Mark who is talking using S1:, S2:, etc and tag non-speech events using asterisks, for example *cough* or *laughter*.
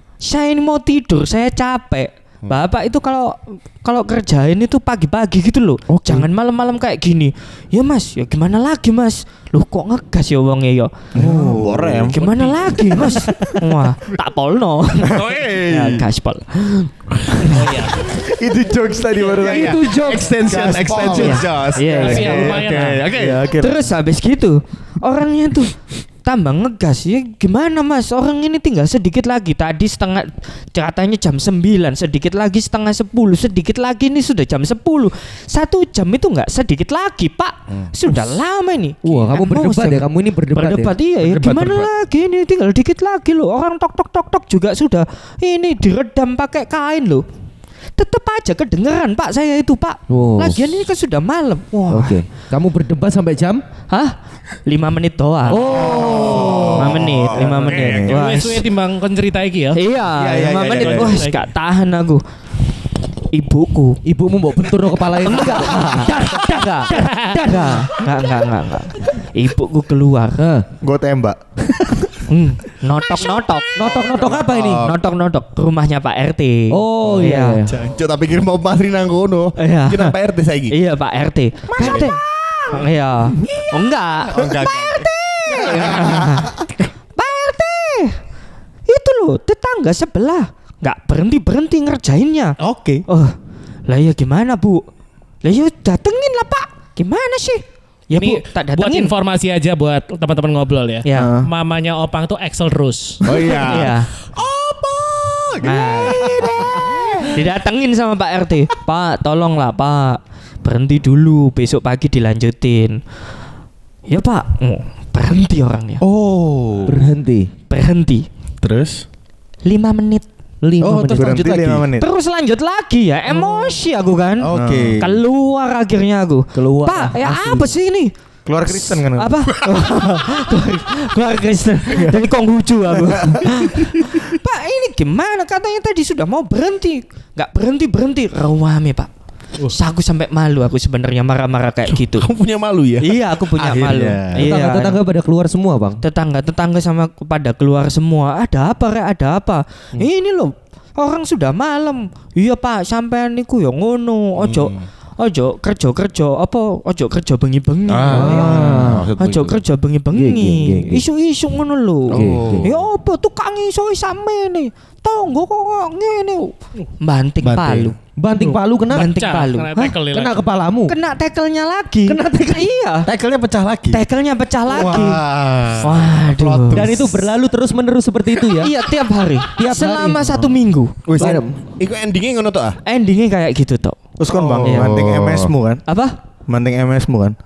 S1: saya ini mau tidur saya capek Bapak itu kalau kalau kerjain itu pagi-pagi gitu loh. Jangan malam-malam kayak gini. Ya Mas, ya gimana lagi Mas? Loh kok ngegas ya wonge ya.
S2: Oh, rem.
S1: Gimana lagi Mas? Wah, tak polno. ya, gaspol.
S2: Itu jokes tadi baru
S3: Ya, ya.
S2: Itu
S3: extension
S2: Gaspol.
S3: extension
S1: Iya.
S3: just.
S1: Iya,
S3: Oke,
S4: iya. Lumayan
S3: Oke.
S4: lah.
S3: Oke.
S2: Ya, akhir.
S1: Terus habis gitu orangnya tuh tambah ngegas ya gimana mas orang ini tinggal sedikit lagi tadi setengah katanya jam 9 sedikit lagi setengah 10 sedikit lagi ini sudah jam 10 satu jam itu nggak sedikit lagi pak sudah lama ini
S5: Hmm. Wah, kamu
S1: Emosi
S5: berdebat
S1: aku.
S5: ya, kamu ini berdebat,
S1: berdebat
S5: ya.
S1: iya ya
S3: Berdebat,
S1: gimana
S3: berdebat.
S1: lagi ini tinggal dikit lagi loh orang tok tok tok tok juga sudah ini diredam pakai kain loh tetep aja kedengeran pak saya itu pak.
S5: Oh.
S1: Lagian ini kan sudah malam. Wah.
S5: Oke. Kamu berdebat sampai jam?
S1: Hah? 5 menit doang. Oh. 5 menit, 5 menit. Wah.
S4: Ya, Wes wes timbang kon cerita iki ya.
S1: Iya,
S3: iya,
S1: 5
S3: iya,
S1: menit.
S4: iya, iya.
S1: Wah, gak tahan aku. Ibuku.
S5: Ibumu mau bentur no kepala ini enggak?
S1: Dar, dar, dar, dar. Enggak, enggak, enggak, enggak. Ibuku keluar.
S5: Hah.
S2: Gue tembak.
S1: Hmm, notok, notok.
S5: Notok-notok apa ini?
S1: Notok, notok. Ke rumahnya Pak RT.
S5: Oh iya.
S3: Cuk, tak pikir mau pasri nang kono.
S1: Iya.
S3: Kita Pak RT saiki.
S1: Iya Pak RT. Mas RT. Iya. Oh, enggak.
S3: Enggak.
S1: Pak RT. Itu loh tetangga sebelah. Enggak berhenti berhenti ngerjainnya.
S3: Oke.
S1: Oh. Lah ya gimana Bu? Lah ya datengin lah Pak. Gimana sih? Ya
S4: Ini
S1: Bu, tak
S4: buat
S1: datengin.
S4: informasi aja buat teman-teman ngobrol ya.
S1: Ya.
S3: Ah.
S4: Mamanya Opang tuh Excel terus.
S3: Oh
S1: Iya.
S3: iya.
S1: Nah. Didatengin sama Pak RT. Pak, tolonglah Pak. Berhenti dulu, besok pagi dilanjutin. Ya Pak, Oh, berhenti orangnya.
S3: Oh.
S5: Berhenti.
S1: Berhenti.
S3: Terus?
S1: 5 menit.
S3: Oh,
S5: Lima menit.
S3: terus lanjut
S2: Berhenti
S3: lagi.
S2: 5 menit.
S1: Terus lanjut lagi ya, emosi aku kan.
S2: Ah.
S3: Oke.
S1: Keluar akhirnya aku.
S5: Keluar,
S1: Pak, ya apa sih ini?
S2: Keluar Kristen kan.
S1: Apa? *laughs* Keluar- keluar Kristen dari Konghucu aku. *laughs* Pak, ini gimana? Katanya tadi sudah mau berhenti. Nggak berhenti-berhenti. Rewame, Pak. Aku sampai malu aku sebenarnya marah-marah kayak gitu.
S6: *laughs*
S3: Kamu punya malu ya?
S1: iya, aku punya
S3: Akhirnya.
S1: malu. Iya.
S5: Tetangga-tetangga pada keluar semua bang.
S1: tetangga-tetangga sama pada keluar semua. Ada apa, Rek? Ada apa? Ini loh, orang sudah malam. Iya, Pak, sampean niku ya ngono. Ojo ojo kerja-kerja apa ojo kerja bengi-bengi.
S5: Ah.
S1: Iya.
S3: maksudku
S1: Ojo
S3: itu. Iya,
S1: kerja
S5: Nggih, nggih, nggih,
S1: Ah, bengi-bengi.
S5: nggih.
S1: Isu-isu ngono lho.
S3: Oh.
S5: Nggih, nggih.
S1: Ya apa tukang iso samene. Tonggo kok ngene. Banting palu.
S5: Banting palu kena.
S1: Banting palu.
S4: Kena
S5: Hah?
S4: tackle
S5: Kena
S4: lagi.
S5: kepalamu.
S1: Kena tekelnya lagi. Kena tekel. Iya.
S3: Tackle-nya pecah lagi.
S1: Tekelnya pecah lagi.
S3: Wah.
S1: Waduh.
S5: Dan itu berlalu terus menerus seperti itu ya.
S1: Iya tiap hari.
S5: Tiap
S1: Selama
S5: hari.
S1: satu minggu.
S3: Wis.
S5: Barem.
S3: Iku endingnya ngono to ah?
S1: Endingnya kayak gitu toh.
S2: Terus kan bang,
S1: Iya.
S2: manting MS-mu kan.
S1: Apa?
S2: Manting MS-mu kan.